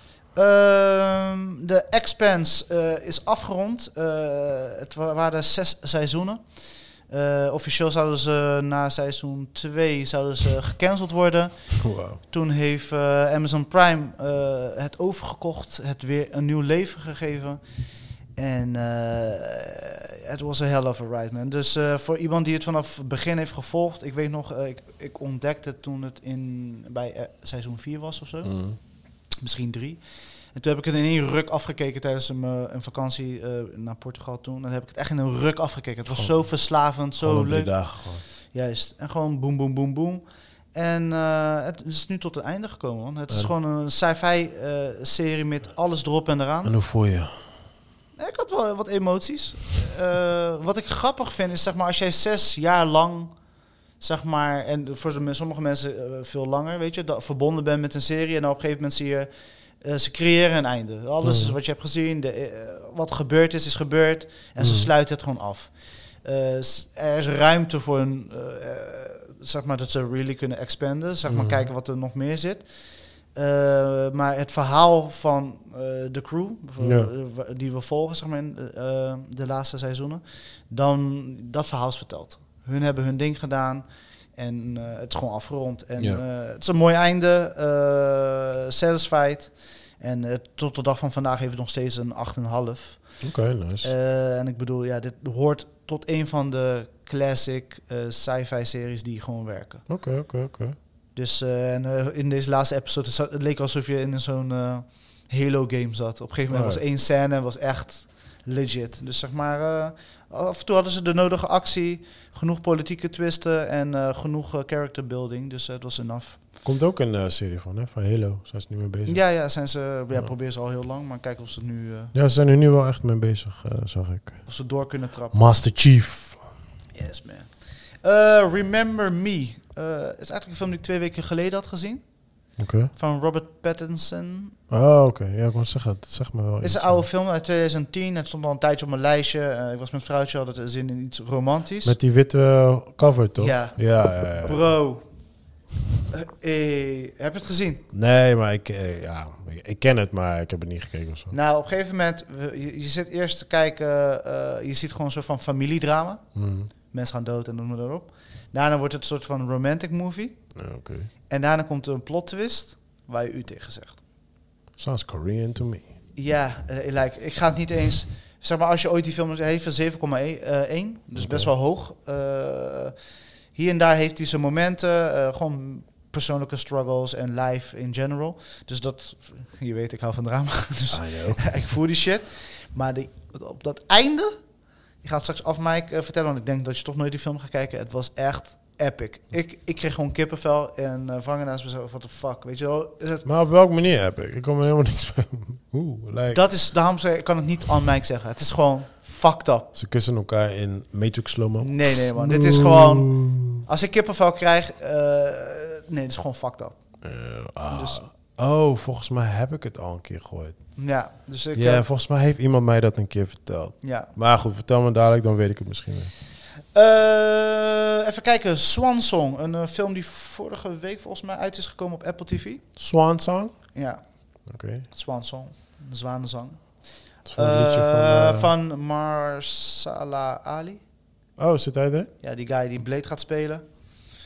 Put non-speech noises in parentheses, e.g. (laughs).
Ehm, de Expanse eh, is afgerond. Eh, het wa- waren zes seizoenen. Eh, officieel zouden ze na seizoen 2 zouden ze gecanceld worden. Wow. Toen heeft eh, Amazon Prime eh, het overgekocht, het weer een nieuw leven gegeven. En eh, het was een hell of a ride, man. Dus eh, voor iemand die het vanaf het begin heeft gevolgd... Ik weet nog, eh, ik, ik ontdekte het toen het in, bij eh, seizoen 4 was of zo Mm. misschien drie. En toen heb ik het in één ruk afgekeken tijdens een, eh, een vakantie eh, naar Portugal toen. En dan heb ik het echt in een ruk afgekeken. Het was Gewoon- zo verslavend, Gewoon zo om drie leuk. dagen gewoon. Juist. En gewoon boem, boem, boem, boem. En eh, het is nu tot het einde gekomen. Man. Het is En- gewoon een sci-fi eh, serie met alles erop en eraan. En hoe voel je? Ik had wel wat emoties. Eh, wat ik grappig vind is, zeg maar, als jij zes jaar lang, zeg maar, en voor som- sommige mensen eh, veel langer, weet je, dat, verbonden bent met een serie en dan op een gegeven moment zie je, eh, ze creëren een einde. Alles is Mhm. wat je hebt gezien, de, eh, wat gebeurd is, is gebeurd en ze Mhm. sluiten het gewoon af. Eh, s- er is ruimte voor een, eh, eh, zeg maar, dat ze really kunnen expanden, zeg maar, Mhm. kijken wat er nog meer zit. Eh, maar het verhaal van eh, de crew, Ja. eh, die we volgen zeg maar, in eh, eh, de laatste seizoenen, dan dat verhaal is verteld. Hun hebben hun ding gedaan en eh, het is gewoon afgerond. En Ja. eh, het is een mooi einde, eh, satisfied. En eh, tot de dag van vandaag heeft het nog steeds een 8,5. Oké, nice. Eh, en ik bedoel, ja, dit hoort tot een van de classic eh, sci-fi series die gewoon werken. Oké, oké, oké. Dus eh, en, eh, in deze laatste episode, za- het leek alsof je in zo'n eh, Halo-game zat. Op een gegeven moment Oh. was één scène en was echt legit. Dus zeg maar, eh, af en toe hadden ze de nodige actie, genoeg politieke twisten en eh, genoeg eh, character building. Dus eh, het was enough. Komt ook een eh, serie van, hè? Van Halo. Zijn ze nu mee bezig? Ja, ja, zijn ze, ja, Ja. proberen ze al heel lang, maar kijken of ze nu eh, Ja, ze zijn er nu wel echt mee bezig, eh, zag ik. of ze door kunnen trappen. Master Chief. Yes, man. Eh, Remember Me eh, is eigenlijk een film die ik twee weken geleden had gezien. Oké. Van Robert Pattinson Oh, oké. Ja, ik wou zeggen, dat zeg maar wel Het is een iets. eh, oude film uit 2010. Het stond al een tijdje op mijn lijstje. Eh, ik was met vrouwtje, had het zin in iets romantisch. Met die witte eh, cover, toch? Ja. Ja, ja, ja. Bro. Eh, eh, heb je het gezien? Nee, maar ik, eh, ja, ik ken het, maar ik heb het niet gekeken of zo. Nou, op een gegeven moment, we- je, je zit eerst te kijken, eh, je ziet gewoon een soort van familiedrama. Mm. Mensen gaan dood en noem maar erop. Daarna wordt het een soort van romantic movie. Ja, Oké. En daarna komt er een plot twist waar je u tegen zegt. Sounds Korean to me. Ja, eh, like, ik ga het niet eens. Zeg maar, als je ooit die film heeft van 7,1, eh, dus best wel hoog. Eh, hier en daar heeft hij zijn momenten, eh, gewoon persoonlijke struggles en life in general. Dus dat, je weet, ik hou van drama. (laughs) Dus I know. (laughs) ik voel die shit. Maar die, op dat einde, je gaat straks af Mike eh, vertellen, want ik denk dat je toch nooit die film gaat kijken. Het was echt epic. Ik, ik kreeg gewoon kippenvel en eh vangen naast mezelf, what the fuck, weet je wel. Is het Maar op welke manier heb ik? Ik kom er helemaal niks bij. (laughs) Oeh, like, Dat is, daarom zei- ik kan het niet aan Mike zeggen. Het is gewoon fucked up. Ze kussen elkaar in Matrix slow-mo. Nee, nee, man. Dit is gewoon... Als ik kippenvel krijg... eh, nee, het is gewoon fucked up. Eh, ah. Dus- Oh, volgens mij heb ik het al een keer gehoord. Ja, dus ik... Ja, eh, volgens mij heeft iemand mij dat een keer verteld. ja. Maar goed, vertel me dadelijk, dan weet ik het misschien weer. Eh, even kijken. Swan Song. Een eh, film die vorige week volgens mij uit is gekomen op Apple TV. Swan Song? Ja, Oké. Swan Song. De zwanenzang. Dat is van een liedje van... Eh, eh, van Marsala Ali. Oh, zit hij erin? Ja, die guy die Blade gaat spelen. (laughs)